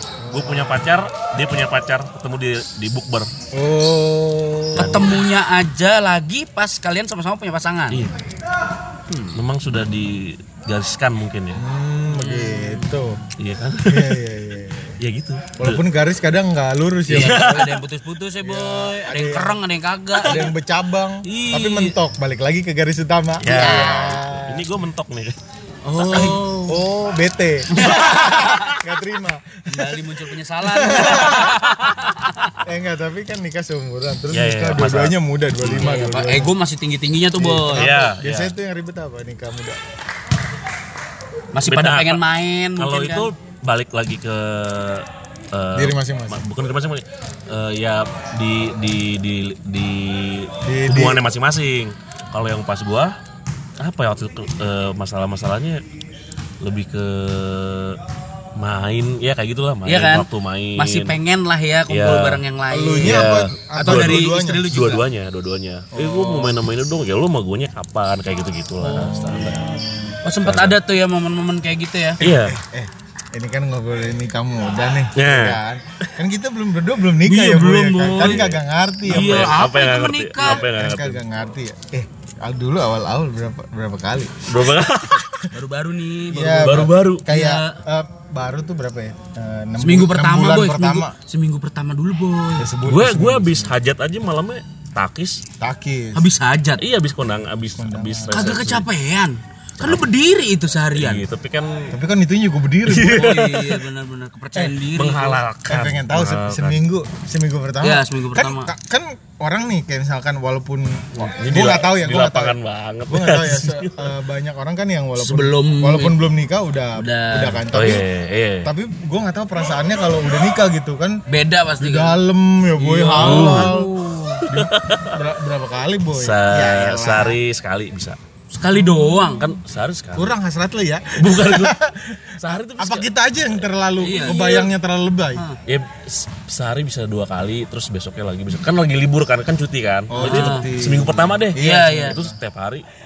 Gue punya pacar, dia punya pacar, ketemu di di bukber. oh kan ketemunya aja lagi pas kalian sama-sama punya pasangan Iya. Hmm. memang sudah digariskan mungkin ya Hmm, begitu. iya kan Iya, iya, iya. ya gitu Walaupun garis kadang nggak lurus Iya, Iya. ya. Mas. ada yang putus-putus ya boy ada yang kereng ada yang kagak Ada yang bercabang, Iya. Ih. tapi mentok balik lagi ke garis utama. Iya. ya ini gue mentok nih oh Oh, bete. Gak terima. kembali muncul penyesalan Eh enggak, tapi kan nikah seumuran. Terus Iya, iya, nikah iya, dua-duanya muda, 25 Iya, Pak. dua-duanya. ego masih tinggi tingginya tuh boy Iya, Apa? ya. Biasanya tuh yang ribet apa nikah muda? masih Beda pada apa? pengen main kalau mungkin itu kan. balik lagi ke eh, Diri masing-masing. ma- bukan diri masing-masing Eh, ya di di di di, Di- hubungannya masing-masing kalau yang pas gua apa ya waktu itu eh, masalah-masalahnya lebih ke main ya kayak gitulah main Iya kan? waktu main masih pengen lah ya kumpul Iya. bareng yang lain Elunya Iya. apa? atau apa dari dua-duanya? Oh. istri lu juga dua-duanya dua-duanya eh gua mau main main dong ya lu mau guanya kapan kayak gitu gitulah standar oh, sempat ada tuh ya momen-momen kayak gitu ya iya Eh, ini kan ngobrolin nikah muda nih. Iya. Kan? kan kita belum berdua belum nikah Iya, ya, Bu, belum, ya kan? kan Boy. kagak ngerti ya, Bu, Iya, ya. apa yang itu nggak ngerti menikah? apa yang nggak Kan ngerti kagak ngerti ya. Eh, al- dulu awal-awal berapa berapa kali? berapa baru-baru nih baru Iya, baru-baru kayak Iya. eh, baru tuh berapa ya? Eh, enam seminggu bu- enam pertama bulan boy pertama. Seminggu, seminggu pertama dulu boy gue gue habis hajat aja malamnya takis Takis. habis hajat iya habis kondang habis habis kagak resepsi. kecapean kan lu berdiri itu seharian Iya, tapi kan Tapi kan itu juga berdiri. Bu. oh iya benar-benar kepercayaan diri Kan menghalalkan pengen tahu se- Menghalalkan. seminggu seminggu pertama. Iya, seminggu Kan- pertama. Kan, orang nih kayak misalkan walaupun Ini gue di- nggak tahu ya, Nah, di gue nggak tahu. lapangan banget Gue nggak tahu ya. se- eh, banyak orang kan yang walaupun Sebelum- walaupun belum nikah udah Udah. udah kan. oh Tapi iya iya tapi gue nggak tahu perasaannya kalau udah nikah gitu kan beda pasti di kan dalam ya boy Iya. halal. Aduh. Ber- berapa kali boy? Sa Ya elah. sehari sekali bisa sekali doang kan sehari sekali Kurang hasrat lu ya. bukan gua. sehari tuh Apa gitu? kita aja yang Iya, terlalu kebayangnya terlalu lebay? ya se- sehari bisa dua kali terus besoknya lagi besok kan lagi libur kan kan cuti kan Oh, Jadi itu cuti. seminggu pertama deh Iya, iya. itu setiap hari